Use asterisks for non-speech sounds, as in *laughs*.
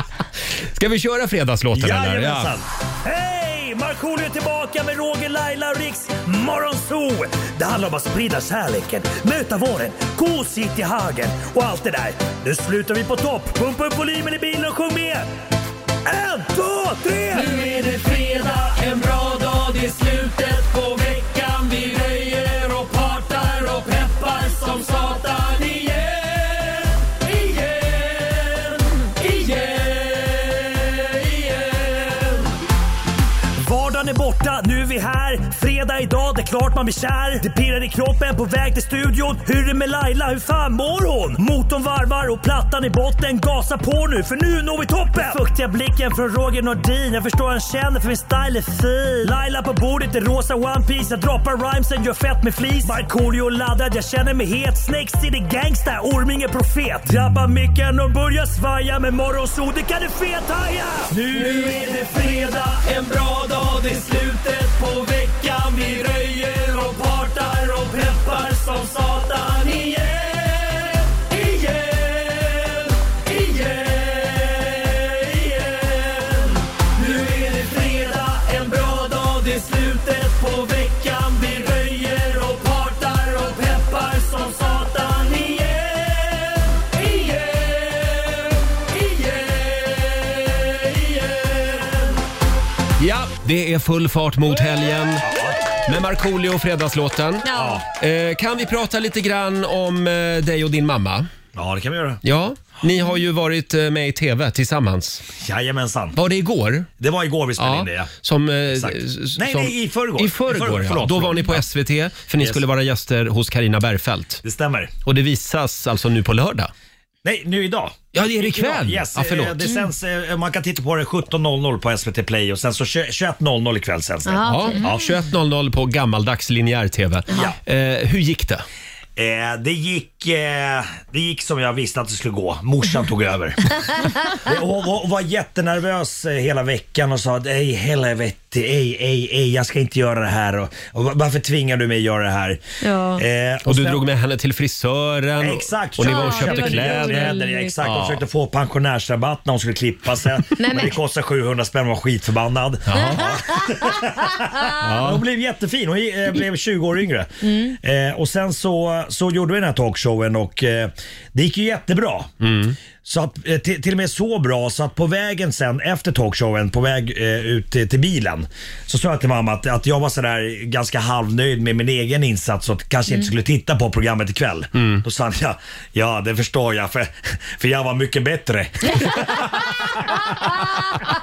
Ska vi köra fredagslåten eller? Jajamensan! Hej! Markoolio är tillbaka med Roger, Laila och Riks Morgonzoo! Det handlar om att sprida kärleken, möta våren, gosigt i hagen och allt det där. Nu slutar vi på topp! Pumpa upp volymen i bilen och sjung med! En, två, tre! Nu är det fredag, en bra dag, det är slutet på veckan. Vi röjer och partar och peppar som satan igen, igen, igen, igen. Vardagen är borta, nu är vi här. Fredag idag, det är klart man blir kär. Det pirrar i kroppen på väg till studion. Hur är det med Laila, hur fan mår hon? Motorn varvar och plattan i botten. Gasa på nu, för nu når vi toppen! Den fuktiga blicken från Roger Nordin. Jag förstår han känner, för min style är fin. Laila på bordet i rosa One Piece Jag droppar rhymesen, gör fett med flis. Markoolio laddad, jag känner mig het. Snakes city gangsta, Orminge profet. Drabbar micken och börjar svaja. Med morgonsol, det kan du fethaja! Nu är det fredag, en bra dag. Det är slutet på veckan. Vi röjer och partar och peppar som satan igen. Igen, igen, igen. Nu är det fredag, en bra dag. Det är slutet på veckan. Vi röjer och partar och peppar som satan igen. Igen, igen, igen. Ja, det är full fart mot helgen. Med Markoolio och Fredagslåten. Ja. Eh, kan vi prata lite grann om eh, dig och din mamma? Ja, det kan vi göra. Ja, ni har ju varit eh, med i TV tillsammans. Jajamensan. Var det igår? Det var igår vi spelade in det. Ja. Som, eh, s- Exakt. s- Nej, som, nej, i förrgår. I I förrgår, förrgår, ja. förlåt, Då var förlåt. ni på Ja. SVT för ni Yes. skulle vara gäster hos Karina Bergfeldt. Det stämmer. Och det visas alltså nu på lördag. Nej, nu idag. Ja, det är ikväll. Idag, yes. Ja, förlåt. Eh, Det sänds, eh, man kan titta på det 17.00 på SVT Play och sen så 20- 21.00 ikväll sänds det. Ja, Mm. 21.00 på gammaldags linjär TV. Ja. Eh, hur gick det? Eh, det, gick, eh, det gick som jag visste att det skulle gå. Morsan tog över. Eh, Hon, hon var jättenervös eh, hela veckan och sa ej helvete, ej, ej, ej, jag ska inte göra det här. Och, och va- varför tvingar du mig att göra det här? Ja. Eh, Och du sen- drog med henne till frisören. och- Exakt. Och ni var och Ja, köpte det var kläder. roligt. Ja, Exakt, Ja. hon försökte få pensionärsrabatt när hon skulle klippa sig. men men- det kostade 700 spänn och var skitförbannad. *laughs* Ja. Hon blev jättefin, hon eh, blev 20 år yngre. Eh, och sen så, så gjorde vi den här talkshowen och eh, det gick ju jättebra. Så att, eh, till, till och med så bra så att på vägen sen efter talkshowen, på väg eh, ut till, till bilen, så sa jag till mamma att, att jag var sådär ganska halvnöjd med min egen insats och att kanske inte skulle titta på programmet ikväll. Då sa han ja, ja det förstår jag för, *laughs* för jag var mycket bättre.